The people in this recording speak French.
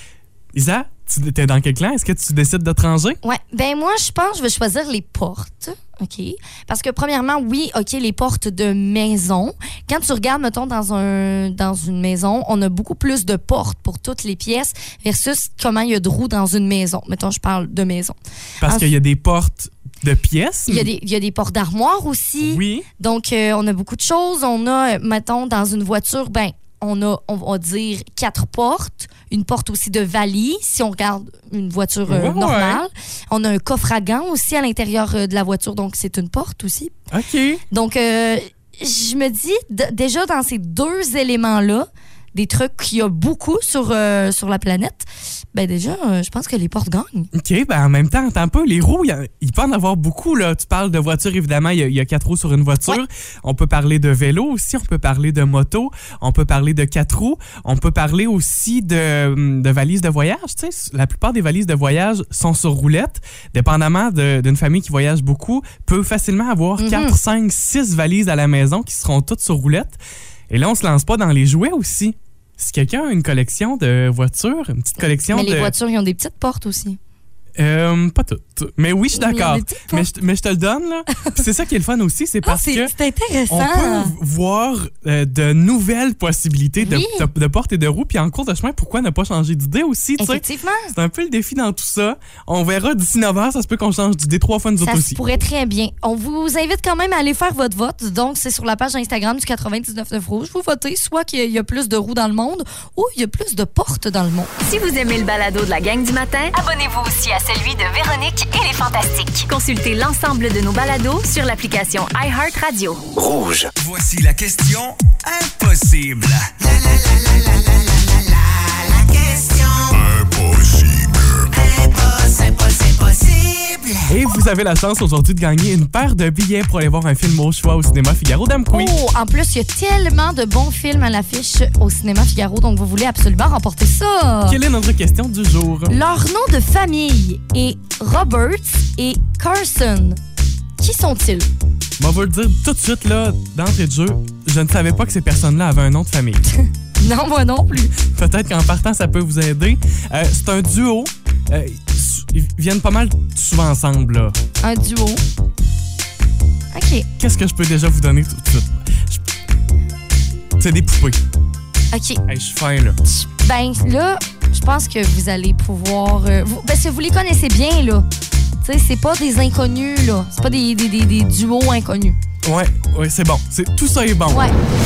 Isa, tu t'es dans quel clan? Est-ce que tu décides de te ranger? Ouais, ben moi je pense que je vais choisir les portes. OK. Parce que premièrement, oui, OK, les portes de maison. Quand tu regardes mettons dans un dans une maison, on a beaucoup plus de portes pour toutes les pièces versus comment il y a de roues dans une maison. Mettons je parle de maison. Parce Ah, qu'il y a des portes de pièces. Il y a des il y a des portes d'armoire aussi. Oui. Donc, euh, on a beaucoup de choses. On a, euh, mettons, dans une voiture, ben, on a, on va dire, quatre portes. Une porte aussi de valise, si on regarde une voiture euh, Ouais, ouais. normale. On a un coffre à gants aussi à l'intérieur euh, de la voiture, donc c'est une porte aussi. OK. Donc, euh, je me dis, d- déjà dans ces deux éléments-là, des trucs qu'il y a beaucoup sur, euh, sur la planète, ben déjà, euh, je pense que les portes gagnent. OK, ben en même temps, attends un peu. Les roues, il y a- il peut en avoir beaucoup. Là. Tu parles de voitures, évidemment, il y, a- il y a quatre roues sur une voiture. On peut parler de vélo aussi, on peut parler de moto, on peut parler de quatre roues, on peut parler aussi de, hum, de valises de voyage. tu sais. la plupart des valises de voyage sont sur roulette. Dépendamment de- d'une famille qui voyage beaucoup, peut facilement avoir Mhm. quatre, cinq, six valises à la maison qui seront toutes sur roulette. Et là, on se lance pas dans les jouets aussi. Si quelqu'un a une collection de voitures, une petite collection Mais les de... voitures, ils ont des petites portes aussi. Euh, pas toutes. Mais oui, je suis Mais il y en d'accord. a des petites Mais, je- mais je te le donne, là. Puis c'est ça qui est le fun aussi, c'est Ah, parce c'est que c'est on intéressant! peut voir euh, de nouvelles possibilités de, Oui. de- de portes et de roues. Puis en cours de chemin, pourquoi ne pas changer d'idée aussi, tu sais? Effectivement! C'est un peu le défi dans tout ça. On verra d'ici 9 heures, ça se peut qu'on change d'idée trois fois nous Ça autres se aussi. pourrait très bien. On vous invite quand même à aller faire votre vote. Donc, c'est sur la page Instagram du 99.9 Rouge. Vous votez soit qu'il y a plus de roues dans le monde ou il y a plus de portes dans le monde. Si vous aimez le balado de la gang du matin, abonnez-vous aussi à celui de Véronique et les Fantastiques. Consultez l'ensemble de nos balados sur l'application iHeartRadio. Rouge. Voici la question impossible. Et vous avez la chance aujourd'hui de gagner une paire de billets pour aller voir un film au choix au cinéma Figaro Dame Queen. Oh, en plus, il y a tellement de bons films à l'affiche au cinéma Figaro. Donc, vous voulez absolument remporter ça. Quelle est notre question du jour? Leur nom de famille est Roberts et Carson. Qui sont-ils? Bon, on va le dire tout de suite, là, d'entrée de jeu, je ne savais pas que ces personnes-là avaient un nom de famille. Non, moi non plus. Peut-être qu'en partant, ça peut vous aider. Euh, c'est un duo. Euh, ils sou- ils viennent pas mal souvent ensemble. là. Un duo. OK. Qu'est-ce que je peux déjà vous donner tout de suite? Je- C'est des poupées. OK. Hey, je suis fin, là. Ben là, je pense que vous allez pouvoir. euh, vous- parce que vous les connaissez bien, là. Tu sais, c'est pas des inconnus, là. C'est pas des, des, des- des duos inconnus. Ouais, ouais, c'est bon. C'est, tout ça est bon. Ouais.